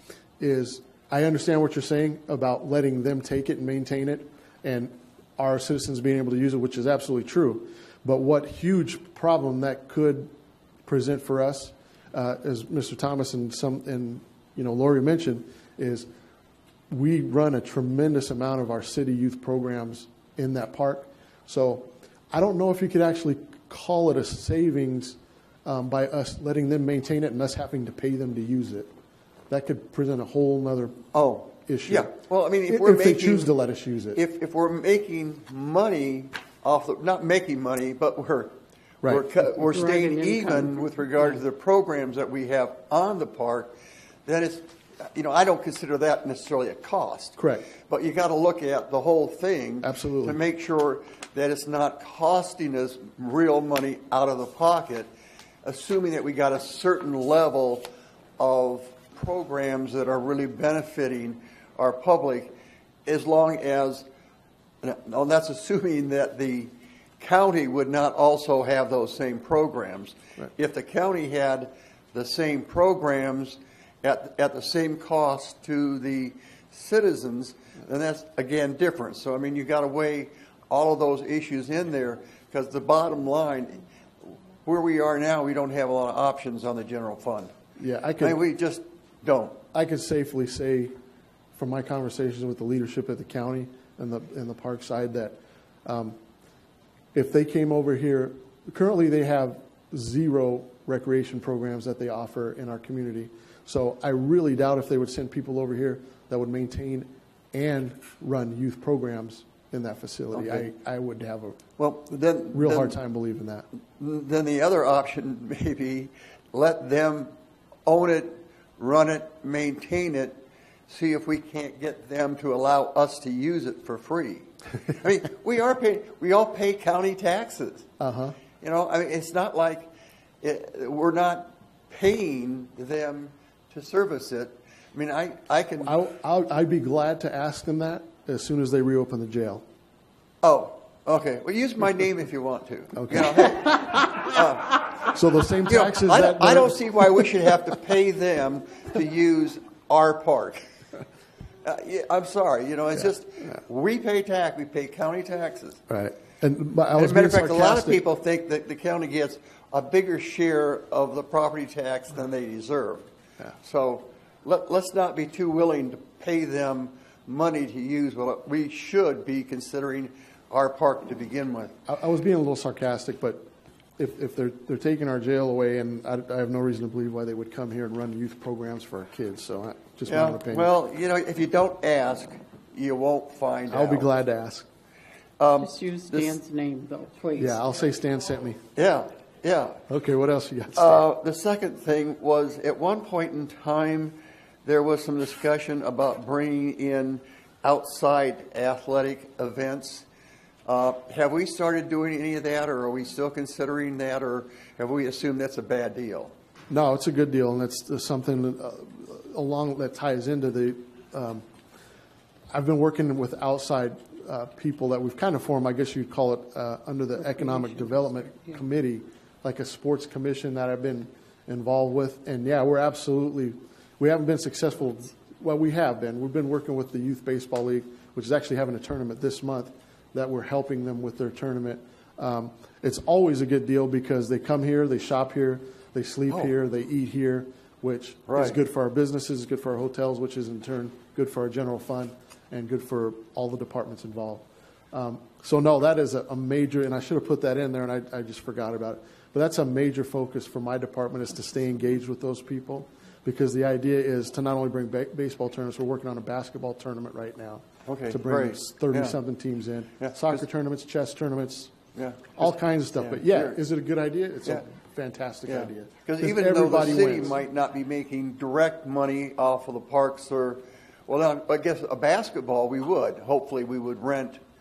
is, I understand what you're saying about letting them take it and maintain it, and our citizens being able to use it, which is absolutely true. But what huge problem that could present for us, uh, as Mr. Thomas and some, and, you know, Lori mentioned, is we run a tremendous amount of our city youth programs in that park. So I don't know if you could actually call it a savings um, by us letting them maintain it and us having to pay them to use it. That could present a whole nother Oh, issue. Yeah, well, I mean, if If we're if they making. choose to let us use it. If, if we're making money off, the not making money, but we're, Right. we're, cut- we're staying Driving income. even with regard to the programs that we have on the park, then it's, you know, I don't consider that necessarily a cost. Correct. But you gotta look at the whole thing. Absolutely. To make sure that it's not costing us real money out of the pocket, assuming that we got a certain level of programs that are really benefiting our public, as long as, no, that's assuming that the county would not also have those same programs. If the county had the same programs at, at the same cost to the citizens, then that's, again, different. So, I mean, you got to weigh all of those issues in there, because the bottom line, where we are now, we don't have a lot of options on the general fund. Yeah, I I mean, could, we just don't. I could safely say, from my conversations with the leadership at the county and the, and the park side, that um, if they came over here, currently they have zero recreation programs that they offer in our community. So I really doubt if they would send people over here that would maintain and run youth programs in that facility. I, Okay. I would have a Well, then. real then- hard time believing that. Then the other option may be let them own it, run it, maintain it, see if we can't get them to allow us to use it for free. I mean, we are paying, we all pay county taxes. Uh-huh. You know, I mean, it's not like, it, we're not paying them to service it. I mean, I, I can, I, I'll- I'd be glad to ask them that as soon as they reopen the jail. oh, okay, well, use my name if you want to. Okay. You know, hey, So those same You know, taxes I, that. don't, I don't see why we should have to pay them to use our park. Uh, yeah, I'm sorry, you know, it's just we pay tax, we pay county taxes. Right. And but I As was a matter being of fact, a lot of sarcastic. people think that the county gets a bigger share of the property tax than they deserve. So let, let's not be too willing to pay them money to use what we should be considering our park to begin with. I, I was being a little sarcastic, but if, if they're, they're taking our jail away, and I, I have no reason to believe why they would come here and run youth programs for our kids, so I, just my Yeah, own opinion. well, you know, if you don't ask, you won't find out. I'll be glad to ask. Just use this- Dan's name though, please. Yeah, I'll say Stan sent me. Yeah, yeah. Okay, what else you got? Stan? Uh, the second thing was, at one point in time, there was some discussion about bringing in outside athletic events. Uh, have we started doing any of that, or are we still considering that, or have we assumed that's a bad deal? No, it's a good deal, and that's that's something that, uh, along that ties into the. Um, I've been working with outside uh, people that we've kind of formed. I guess you'd call it uh, under the Economic Development Committee, like a sports commission that I've been involved with. And yeah, we're absolutely. We haven't been successful. Well, we have been. We've been working with the Youth Baseball League, which is actually having a tournament this month that we're helping them with their tournament. Um, it's always a good deal because they come here, they shop here, they sleep here, they eat here, which is Right. good for our businesses, good for our hotels, which is in turn good for our general fund and good for all the departments involved. Um, so no, that is a, a major, and I should have put that in there, and I, I just forgot about it. But that's a major focus for my department is to stay engaged with those people because the idea is to not only bring ba- baseball tournaments, we're working on a basketball tournament right now. Okay, To bring great. Yeah. thirty-something teams in, Yeah, soccer 'cause- tournaments, chess tournaments, Yeah. all kinds of stuff. But Yeah. yeah, is it a good idea? It's Yeah. a fantastic idea. Because even though the everybody city wins. might not be making direct money off of the parks or, well, now, I guess a basketball we would. Hopefully, we would rent